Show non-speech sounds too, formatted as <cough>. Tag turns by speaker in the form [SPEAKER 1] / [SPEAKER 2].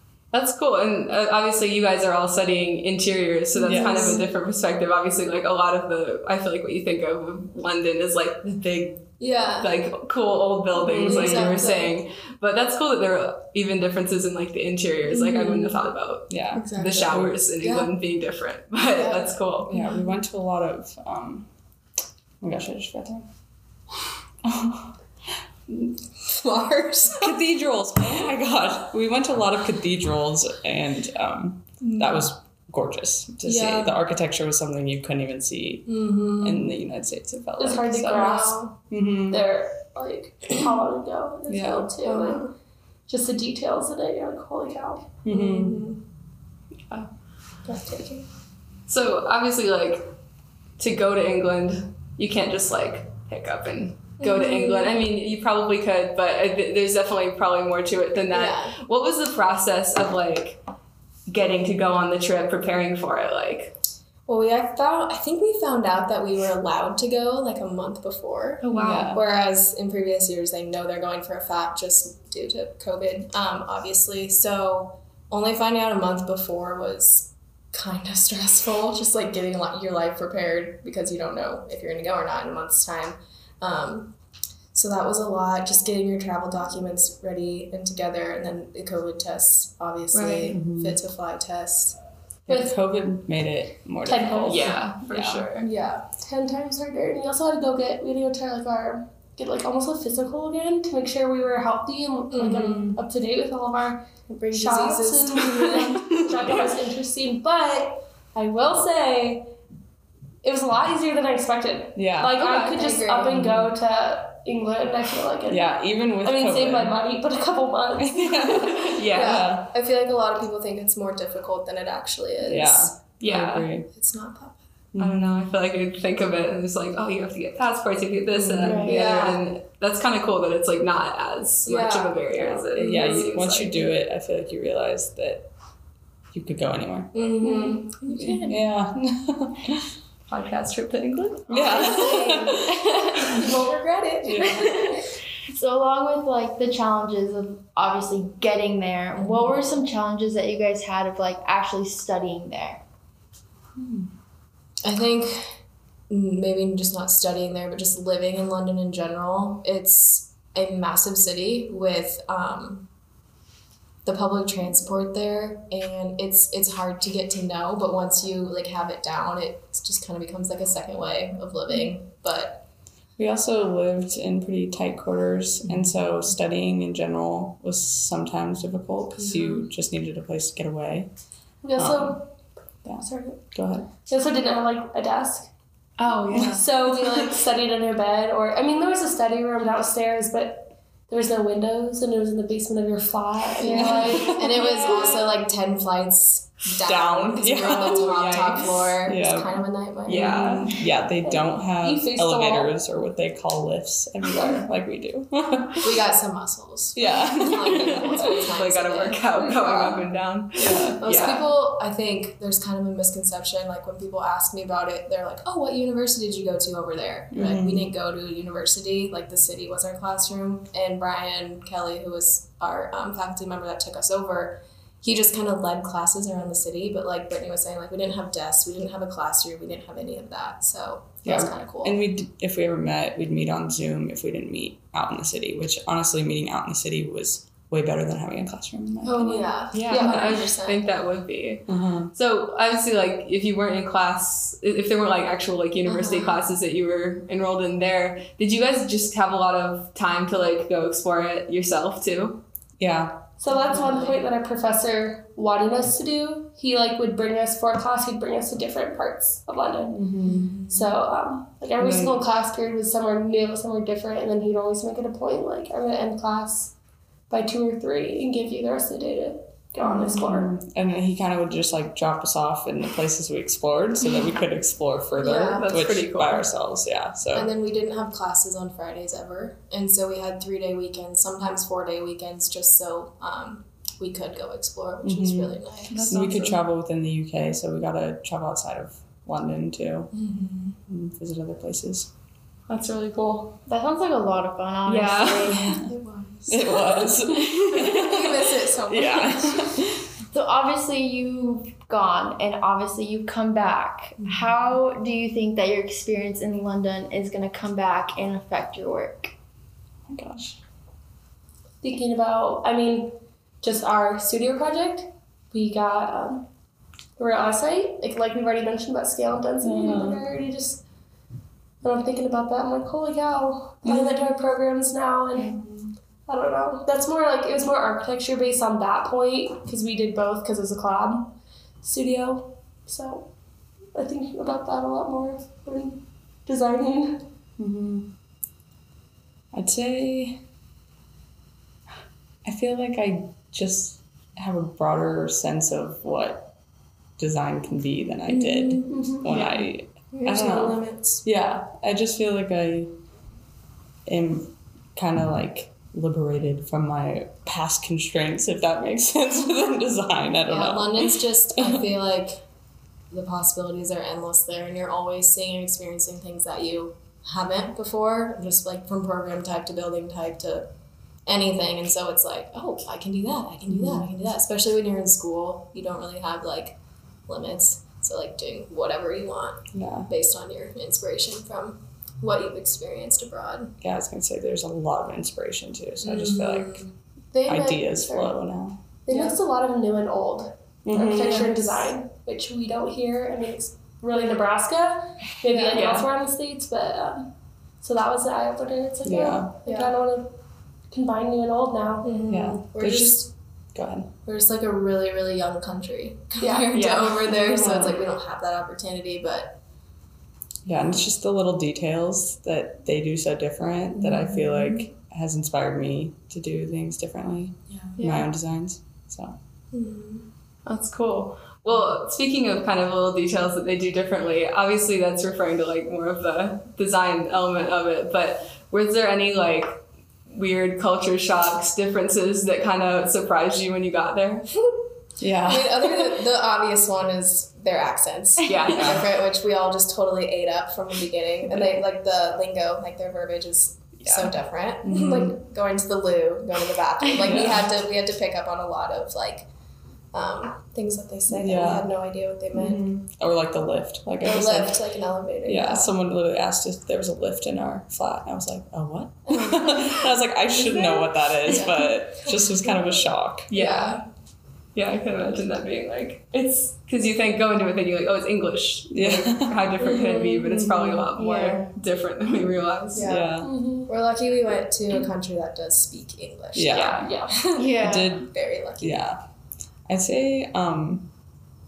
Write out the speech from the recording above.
[SPEAKER 1] That's cool. And uh, obviously, you guys are all studying interiors, so that's kind of
[SPEAKER 2] Yes.
[SPEAKER 1] a different perspective. Obviously, like a lot of the, I feel like what you think of London is like the big
[SPEAKER 3] Yeah.
[SPEAKER 1] like cool old buildings, like you were
[SPEAKER 3] Exactly.
[SPEAKER 1] saying. But that's cool that there are even differences in like the interiors. Like I wouldn't have thought about
[SPEAKER 2] Yeah.
[SPEAKER 3] Exactly.
[SPEAKER 1] the showers in
[SPEAKER 3] Yeah.
[SPEAKER 1] England being different, <laughs> but
[SPEAKER 3] Yeah.
[SPEAKER 1] that's cool.
[SPEAKER 2] Yeah,
[SPEAKER 3] Mm-hmm.
[SPEAKER 2] we went to a lot of. Um, oh my gosh, I just forgot that.
[SPEAKER 3] Mars.
[SPEAKER 2] cathedrals. Oh my god, we went to a lot of cathedrals, and um, that was gorgeous to
[SPEAKER 3] Yeah.
[SPEAKER 2] see. The architecture was something you couldn't even see
[SPEAKER 3] Mm-hmm.
[SPEAKER 2] in the United States. It felt
[SPEAKER 4] It's
[SPEAKER 2] like
[SPEAKER 4] hard to
[SPEAKER 2] so.
[SPEAKER 4] grasp.
[SPEAKER 2] Mhm.
[SPEAKER 4] They're like <clears throat> how long ago it
[SPEAKER 2] Yeah. Uh-huh.
[SPEAKER 4] yeah. too. And just the details in it, you're like, holy cow.
[SPEAKER 2] Mhm.
[SPEAKER 4] breathtaking.
[SPEAKER 1] So obviously, like to go to England, you can't just like pick up and go to England. I mean, you probably could, but I th- there's definitely probably more to it than that.
[SPEAKER 3] Yeah.
[SPEAKER 1] What was the process of like getting to go on the trip, preparing for it? Like,
[SPEAKER 3] Well, we I found. I think we found out that we were allowed to go like a month before.
[SPEAKER 1] oh
[SPEAKER 2] wow.
[SPEAKER 3] Whereas in previous years, they know they're going for a fact just due to COVID, um, obviously. So only finding out a month before was kind of <laughs> stressful, just like getting li- your life prepared because you don't know if you're going to go or not in a month's time. Um, so that was a lot, just getting your travel documents ready and together, and then the COVID tests, obviously,
[SPEAKER 1] Right.
[SPEAKER 2] Mhm.
[SPEAKER 3] fit to fly tests.
[SPEAKER 2] Yeah,
[SPEAKER 4] With-
[SPEAKER 2] COVID made it more
[SPEAKER 4] Ten
[SPEAKER 2] difficult.
[SPEAKER 4] holes.
[SPEAKER 1] Yeah, for
[SPEAKER 2] Yeah.
[SPEAKER 1] <laughs> sure.
[SPEAKER 3] Yeah. <laughs>
[SPEAKER 4] Ten times harder. And we also had to go get we had to go to like our get like almost a physical again to make sure we were healthy and like
[SPEAKER 3] Mhm.
[SPEAKER 4] up to date with all of our
[SPEAKER 3] Bring
[SPEAKER 4] shots
[SPEAKER 3] diseases.
[SPEAKER 4] and <laughs> that was interesting. But I will say it was a lot easier than I expected.
[SPEAKER 2] Yeah.
[SPEAKER 4] Like I
[SPEAKER 3] Okay,
[SPEAKER 4] could
[SPEAKER 3] I
[SPEAKER 4] just
[SPEAKER 3] agree.
[SPEAKER 4] up and go to England, I feel like it.
[SPEAKER 2] yeah, even with
[SPEAKER 4] I mean,
[SPEAKER 2] COVID.
[SPEAKER 4] save my money, but a couple months.
[SPEAKER 2] yeah.
[SPEAKER 1] Yeah,
[SPEAKER 3] I feel like a lot of people think it's more difficult than it actually is.
[SPEAKER 2] Yeah. I
[SPEAKER 1] yeah.
[SPEAKER 2] agree.
[SPEAKER 3] It's not that
[SPEAKER 1] I don't know. I feel like I think of it and it's like, oh, you have to get passports, you have to get this and that, and the
[SPEAKER 3] Yeah.
[SPEAKER 1] other, and that's kind of cool that it's like not as much
[SPEAKER 3] Yeah.
[SPEAKER 1] of a barrier as it.
[SPEAKER 2] Yeah,
[SPEAKER 1] it
[SPEAKER 2] you,
[SPEAKER 1] seems
[SPEAKER 2] once
[SPEAKER 1] like.
[SPEAKER 2] you do it, I feel like you realize that you could go anywhere.
[SPEAKER 4] <laughs>
[SPEAKER 3] Mm-hmm.
[SPEAKER 2] Yeah.
[SPEAKER 1] podcast trip to England.
[SPEAKER 2] yeah.
[SPEAKER 3] You won't regret it.
[SPEAKER 2] Yeah.
[SPEAKER 5] So along with like the challenges of obviously getting there, what were some challenges that you guys had of like actually studying there?
[SPEAKER 3] I think maybe just not studying there, but just living in London in general. It's a massive city with um, the public transport there, and it's it's hard to get to know. But once you like have it down, it just kind of becomes like a second way of living.
[SPEAKER 2] <laughs>
[SPEAKER 3] But
[SPEAKER 2] We also lived in pretty tight quarters, and so studying in general was sometimes difficult because you just needed a place to get away. Um,
[SPEAKER 4] We also,
[SPEAKER 2] yeah.
[SPEAKER 4] sorry,
[SPEAKER 2] Go ahead.
[SPEAKER 4] we also didn't have like a desk.
[SPEAKER 1] Oh
[SPEAKER 4] <laughs> So we like studied under bed, or I mean, there was a study room downstairs, but there was no windows, and it was in the basement of your flat. And you're like,
[SPEAKER 3] <laughs> and it was also like ten flights down
[SPEAKER 2] Down.
[SPEAKER 3] because we were on the
[SPEAKER 2] <laughs> Yeah.
[SPEAKER 3] top, top
[SPEAKER 2] Yikes.
[SPEAKER 3] floor.
[SPEAKER 2] Yeah.
[SPEAKER 3] It's kind of a nightmare.
[SPEAKER 1] yeah.
[SPEAKER 2] Yeah, they don't have
[SPEAKER 4] You face the wall.
[SPEAKER 2] elevators or what they call lifts everywhere like we do. <laughs>
[SPEAKER 3] we got some muscles.
[SPEAKER 2] yeah.
[SPEAKER 1] Like gotta work out going up and down.
[SPEAKER 3] Most
[SPEAKER 1] Yeah.
[SPEAKER 3] people, I think, there's kind of a misconception. Like when people ask me about it, they're like, "Oh, what university did you go to over there?" You're
[SPEAKER 2] Mm-hmm.
[SPEAKER 3] Like we didn't go to a university. Like the city was our classroom, and Brian Kelly, who was our um, faculty member that took us over, he just kind of led classes around the city. But like Brittany was saying, like we didn't have desks, we didn't have a classroom, we didn't have any of that. So that was
[SPEAKER 2] Yeah.
[SPEAKER 3] kind of cool.
[SPEAKER 2] And we, would if we ever met, we'd meet on Zoom. If we didn't meet out in the city, which honestly, meeting out in the city was way better than having a classroom. In my
[SPEAKER 3] oh
[SPEAKER 2] opinion.
[SPEAKER 3] yeah,
[SPEAKER 1] Yeah, I just
[SPEAKER 3] 100%.
[SPEAKER 1] think that would be.
[SPEAKER 2] Uh-huh.
[SPEAKER 1] So obviously, like if you weren't in class, i- if there weren't like actual like university
[SPEAKER 3] Uh-huh.
[SPEAKER 1] classes that you were enrolled in there, did you guys just have a lot of time to like go explore it yourself too?
[SPEAKER 2] Yeah.
[SPEAKER 4] so that's one point that our professor wanted us to do. He like would bring us for class. He'd bring us to different parts of London.
[SPEAKER 3] Mm-hmm.
[SPEAKER 4] So um, like every
[SPEAKER 2] Right.
[SPEAKER 4] single class period was somewhere new, somewhere different, and then he'd always make it a point like I'm gonna end class by two or three and give you the rest of the day to go on and
[SPEAKER 3] Mm-hmm.
[SPEAKER 4] explore.
[SPEAKER 1] Mm-hmm.
[SPEAKER 2] And then he kind of would just like drop us off in the places we explored so that we could explore further
[SPEAKER 3] Yeah,
[SPEAKER 1] that's
[SPEAKER 2] which,
[SPEAKER 1] pretty cool.
[SPEAKER 2] by ourselves. Yeah. So
[SPEAKER 3] And then we didn't have classes on Fridays ever. And so we had three day weekends, sometimes four day weekends, just so um, we could go explore, which was
[SPEAKER 2] Mhm.
[SPEAKER 3] really nice. <laughs>
[SPEAKER 1] That's
[SPEAKER 2] we could
[SPEAKER 1] awesome.
[SPEAKER 2] travel within the UK. So we got to travel outside of London too and visit other places. <laughs>
[SPEAKER 1] That's really cool.
[SPEAKER 5] That sounds like a lot of fun, honestly.
[SPEAKER 1] Yeah.
[SPEAKER 3] It was.
[SPEAKER 1] <laughs>
[SPEAKER 2] It was.
[SPEAKER 3] we miss it so much.
[SPEAKER 2] yeah.
[SPEAKER 5] <laughs> So obviously you've gone and obviously you've come back. How do you think that your experience in London is going to come back and affect your work?
[SPEAKER 2] Oh my gosh.
[SPEAKER 4] thinking about i mean just our studio project we got um, we're on site like, like we've already mentioned about scale and density
[SPEAKER 2] Mhm.
[SPEAKER 4] like, i already just and i'm thinking about that i'm like holy cow why that do our programs now and i don't know that's more like it was more architecture based on that point because we did both because it was a collab studio so i think about that a lot more when designing
[SPEAKER 1] Mm-hmm.
[SPEAKER 2] hmm I'd say I feel like I just have a broader sense of what design can be than I
[SPEAKER 1] Mm-hmm.
[SPEAKER 2] did when I
[SPEAKER 3] There's
[SPEAKER 2] I
[SPEAKER 3] no
[SPEAKER 2] don't know.
[SPEAKER 3] limits.
[SPEAKER 2] yeah, I just feel like I am kind of like liberated from my past constraints, if that makes <laughs> sense within design. I
[SPEAKER 3] <laughs>
[SPEAKER 2] don't
[SPEAKER 3] Yeah,
[SPEAKER 2] know.
[SPEAKER 3] London's just, I
[SPEAKER 2] <laughs>
[SPEAKER 3] feel like the possibilities are endless there, and you're always seeing and experiencing things that you haven't before, just like from program type to building type to anything. And so it's like, oh, I can do that, I can do that, I can do that. Especially when you're in school, you don't really have like limits. So, like, doing whatever you want
[SPEAKER 2] Yeah,
[SPEAKER 3] based on your inspiration from what you've experienced abroad.
[SPEAKER 2] yeah. I was gonna say there's a lot of inspiration too, so I just feel
[SPEAKER 3] Mm-hmm.
[SPEAKER 2] like
[SPEAKER 4] they
[SPEAKER 2] ideas
[SPEAKER 4] mix-
[SPEAKER 2] flow now.
[SPEAKER 4] they
[SPEAKER 3] Yeah.
[SPEAKER 4] mixed a lot of new and old
[SPEAKER 2] Mhm.
[SPEAKER 4] architecture and
[SPEAKER 3] Yes.
[SPEAKER 4] design, which we don't hear. I mean, it's really Nebraska, maybe like
[SPEAKER 1] Yeah.
[SPEAKER 4] elsewhere in the states, but um, so that was the eye opener. It's like, oh,
[SPEAKER 2] Yeah.
[SPEAKER 4] yeah, I kind of want to combine new and old now.
[SPEAKER 2] Yeah,
[SPEAKER 3] Mm-hmm. We're
[SPEAKER 2] There's
[SPEAKER 3] just
[SPEAKER 2] Go ahead.
[SPEAKER 3] We're just like a really, really young country
[SPEAKER 4] Yeah,
[SPEAKER 3] compared
[SPEAKER 1] yeah.
[SPEAKER 3] to over there, so
[SPEAKER 2] Yeah.
[SPEAKER 3] it's like we don't have that opportunity. But
[SPEAKER 2] Yeah, and it's just the little details that they do so different that I feel like has inspired me to do things differently.
[SPEAKER 3] Yeah.
[SPEAKER 2] in My own designs. So
[SPEAKER 1] That's cool. Well, speaking of kind of little details that they do differently, obviously that's referring to like more of the design element of it, but was there any like weird culture shocks, differences that kind of surprised you when you got
[SPEAKER 2] <laughs>
[SPEAKER 1] there?
[SPEAKER 3] I
[SPEAKER 2] yeah,
[SPEAKER 3] mean, other than the obvious one is their accents,
[SPEAKER 1] Yeah.
[SPEAKER 3] They're different, which we all just totally ate up from the beginning. And they like the lingo, like their verbiage is so different. <laughs>
[SPEAKER 2] Mhm.
[SPEAKER 3] like going to the loo, going to the bathroom. Like we
[SPEAKER 2] Yeah.
[SPEAKER 3] had to, we had to pick up on a lot of like um, things that they said that we
[SPEAKER 2] Yeah.
[SPEAKER 3] had no idea what they meant.
[SPEAKER 2] or like the lift. Like I
[SPEAKER 3] Or
[SPEAKER 2] was like,
[SPEAKER 3] lift, like an elevator.
[SPEAKER 2] Yeah, someone literally asked if there was a lift in our flat, and I was like, "Oh, <laughs> what?" I was like, "I should know what that is,"
[SPEAKER 3] Yeah.
[SPEAKER 2] but just was kind of a shock.
[SPEAKER 1] Yeah. Yeah, I can imagine that being like, it's because you think, go into it thinking like, oh, it's English.
[SPEAKER 2] Yeah. <laughs>
[SPEAKER 1] Like, how different can it be? But it's probably a lot more
[SPEAKER 5] Yeah.
[SPEAKER 1] different than we realize.
[SPEAKER 3] Yeah. We're lucky we went to a country that does speak English.
[SPEAKER 2] Yeah.
[SPEAKER 1] yeah.
[SPEAKER 2] I did.
[SPEAKER 3] Very lucky.
[SPEAKER 2] Yeah, I'd say um,